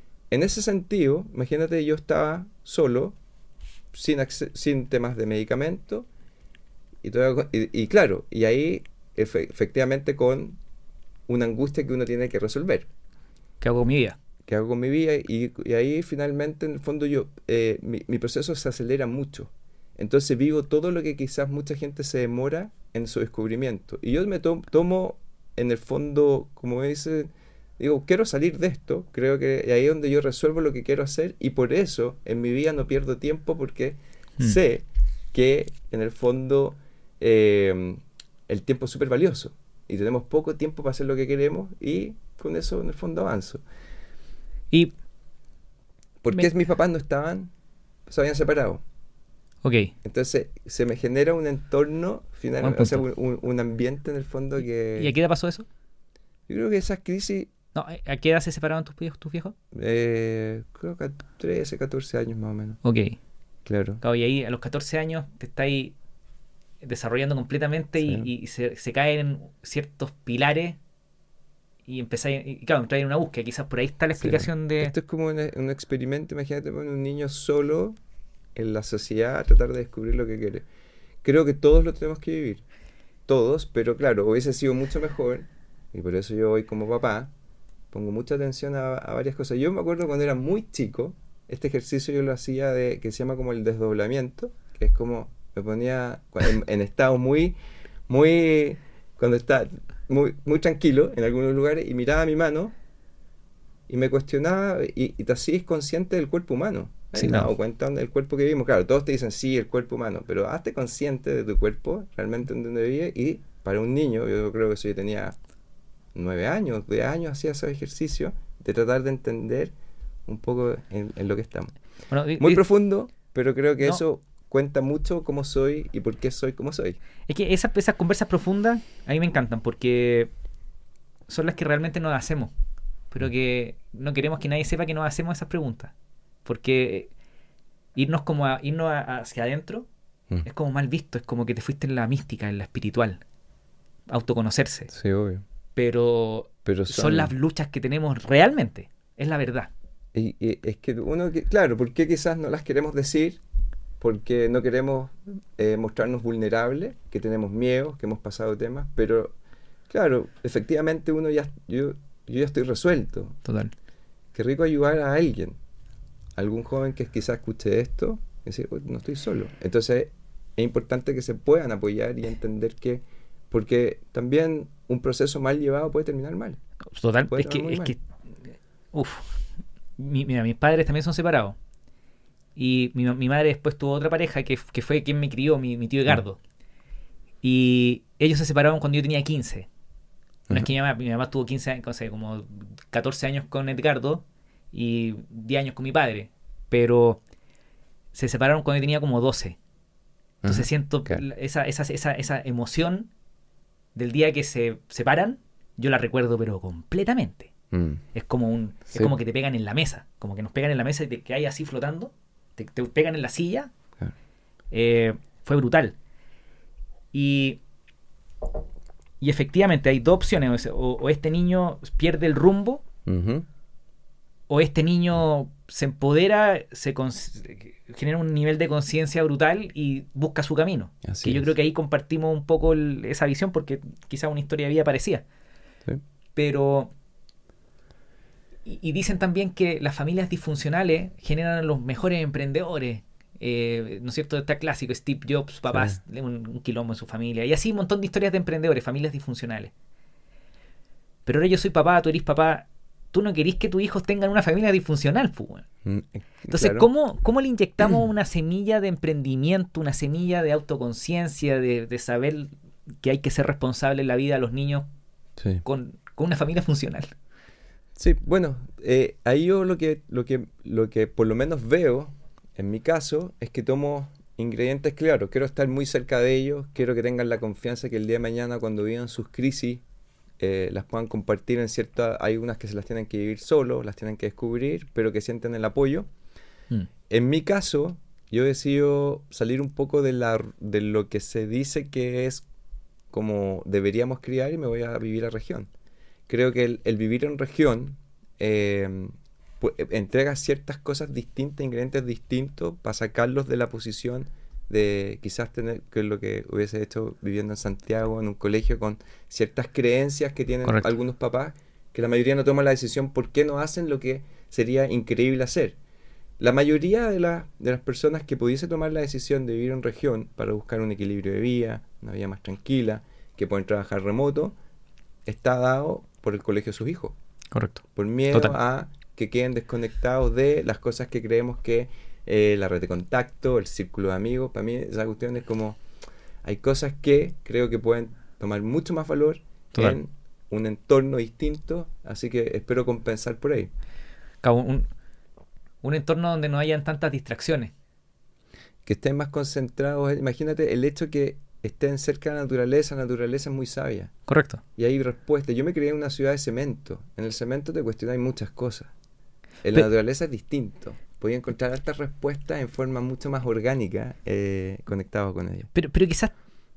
En ese sentido, imagínate, yo estaba solo, sin, sin temas de medicamento, y, todo- y, y claro, y ahí efe- efectivamente con una angustia que uno tiene que resolver. ¿Qué hago con mi vida? ¿Qué hago con mi vida? Y, y ahí finalmente, en el fondo, yo eh, mi, mi proceso se acelera mucho. Entonces vivo todo lo que quizás mucha gente se demora en su descubrimiento. Y yo me to- tomo, en el fondo, como me dice, digo, quiero salir de esto. Creo que ahí es donde yo resuelvo lo que quiero hacer. Y por eso en mi vida no pierdo tiempo porque Mm. sé que en el fondo eh, el tiempo es súper valioso. Y tenemos poco tiempo para hacer lo que queremos. Y con eso, en el fondo, avanzo. Y, ¿Por Me- qué mis papás no estaban? Se habían separado. Ok, Entonces se me genera un entorno, final, Buen o sea, un, ambiente en el fondo que... ¿y a qué edad pasó eso? Yo creo que esas crisis, No, ¿A qué edad se separaron tus viejos? Tus viejos? eh, creo que a 13, 14 años más o menos. Ok. Claro. Claro, y ahí a los 14 años te estáis desarrollando completamente y- Sí. y, se, se caen ciertos pilares y empezáis, y claro, entráis en una búsqueda. Quizás por ahí está la Sí. explicación de... Esto es como un, un experimento, imagínate un niño solo en la sociedad a tratar de descubrir lo que quiere. Creo que todos lo tenemos que vivir. Todos, pero claro, hubiese sido mucho mejor, y por eso yo hoy como papá pongo mucha atención a, varias cosas. Yo me acuerdo cuando era muy chico, este ejercicio yo lo hacía de que se llama como el desdoblamiento, que es como me ponía en estado muy, muy, cuando está muy, muy tranquilo en algunos lugares y miraba mi mano y me cuestionaba y, y te hacías consciente del cuerpo humano. Sí, claro. dado cuenta del cuerpo que vivimos. Claro, todos te dicen sí, el cuerpo humano, pero hazte consciente de tu cuerpo, realmente en donde vive. Y para un niño, yo creo que eso yo tenía nueve años, diez años, hacía ese ejercicio de tratar de entender un poco en, en lo que estamos. Bueno, Muy profundo, pero creo que No. eso cuenta mucho cómo soy y por qué soy como soy. Es que esas, esas conversas profundas a mí me encantan porque son las que realmente nos hacemos. Pero que no queremos que nadie sepa que nos hacemos esas preguntas. Porque irnos como a, irnos a- hacia adentro Mm. es como mal visto, es como que te fuiste en la mística, en la espiritual. Autoconocerse. Sí, obvio. Pero Pero son... son, las luchas que tenemos realmente. Es la verdad. Y, y es que uno, que, claro, ¿por qué quizás no las queremos decir? Porque no queremos eh, mostrarnos vulnerables, que tenemos miedo, que hemos pasado temas, pero claro, efectivamente uno ya, yo, yo ya estoy resuelto. Total. Qué rico ayudar a alguien, algún joven que quizás escuche esto, decir, "Uy, no estoy solo. Entonces es importante que se puedan apoyar y entender que, porque también un proceso mal llevado puede terminar mal. Total. Puede Es que, es que. Uf. Mi- mira, mis padres también son separados. Y mi, mi madre después tuvo otra pareja que, que fue quien me crió, mi, mi tío Edgardo. Y ellos se separaron cuando yo tenía 15. No es que mi mamá, mi mamá tuvo 15 años, como 14 años con Edgardo y 10 años con mi padre. Pero se separaron cuando yo tenía como 12. Entonces siento esa, esa, esa, esa emoción del día que se separan, yo la recuerdo pero completamente. Mm. Es como un Sí. es como que te pegan en la mesa, como que nos pegan en la mesa y te quedas así flotando, te, te pegan en la silla. Eh, fue brutal. Y y efectivamente hay dos opciones, o, este niño pierde el rumbo. O este niño se empodera, se genera un nivel de conciencia brutal y busca su camino. Así que yo es. creo que ahí compartimos un poco el- esa visión porque quizás una historia de vida parecía. Sí. Pero... Y, y dicen también que las familias disfuncionales generan los mejores emprendedores. Eh, ¿No es cierto? Está clásico, Steve Jobs, papás, un, un quilombo en su familia. Y así un montón de historias de emprendedores, familias disfuncionales. Pero ahora yo soy papá, tú eres papá. Tú no querís que tus hijos tengan una familia disfuncional, pues, Entonces, claro. ¿cómo, ¿cómo le inyectamos una semilla de emprendimiento, una semilla de autoconciencia, de, de saber que hay que ser responsable en la vida a los niños Sí. con, con una familia funcional? Sí, bueno, eh, ahí yo lo que, lo, que, lo que por lo menos veo, en mi caso, es que tomo ingredientes claros. Quiero estar muy cerca de ellos, quiero que tengan la confianza que el día de mañana cuando vivan sus crisis eh, las puedan compartir en cierta... Hay unas que se las tienen que vivir solos, las tienen que descubrir, pero que sienten el apoyo. En mi caso, yo decido salir un poco de, la, de lo que se dice que es como deberíamos criar y me voy a vivir a región. Creo que el, el vivir en región eh, pu- entrega ciertas cosas distintas, ingredientes distintos, para sacarlos de la posición de quizás tener, que es lo que hubiese hecho viviendo en Santiago, en un colegio, con ciertas creencias que tienen Correcto. algunos papás, que la mayoría no toma la decisión por qué no hacen lo que sería increíble hacer. La mayoría de, la- de las personas que pudiese tomar la decisión de vivir en región para buscar un equilibrio de vida, una vida más tranquila, que pueden trabajar remoto, está dado por el colegio de sus hijos, Correcto. por miedo Total. a que queden desconectados de las cosas que creemos que eh, la red de contacto, el círculo de amigos, para mí esa cuestión es como, hay cosas que creo que pueden tomar mucho más valor Total. en un entorno distinto, así que espero compensar por ahí. Cabo, Un, un entorno donde no hayan tantas distracciones. que estén más concentrados. Imagínate el hecho que estén cerca de la naturaleza, la naturaleza es muy sabia Correcto. y hay respuestas. Yo me crié en una ciudad de cemento. En el cemento te cuestionáis muchas cosas. En la Pe- naturaleza es distinto. Podía encontrar estas respuestas en forma mucho más orgánica eh, conectado con ellas. Pero, pero quizás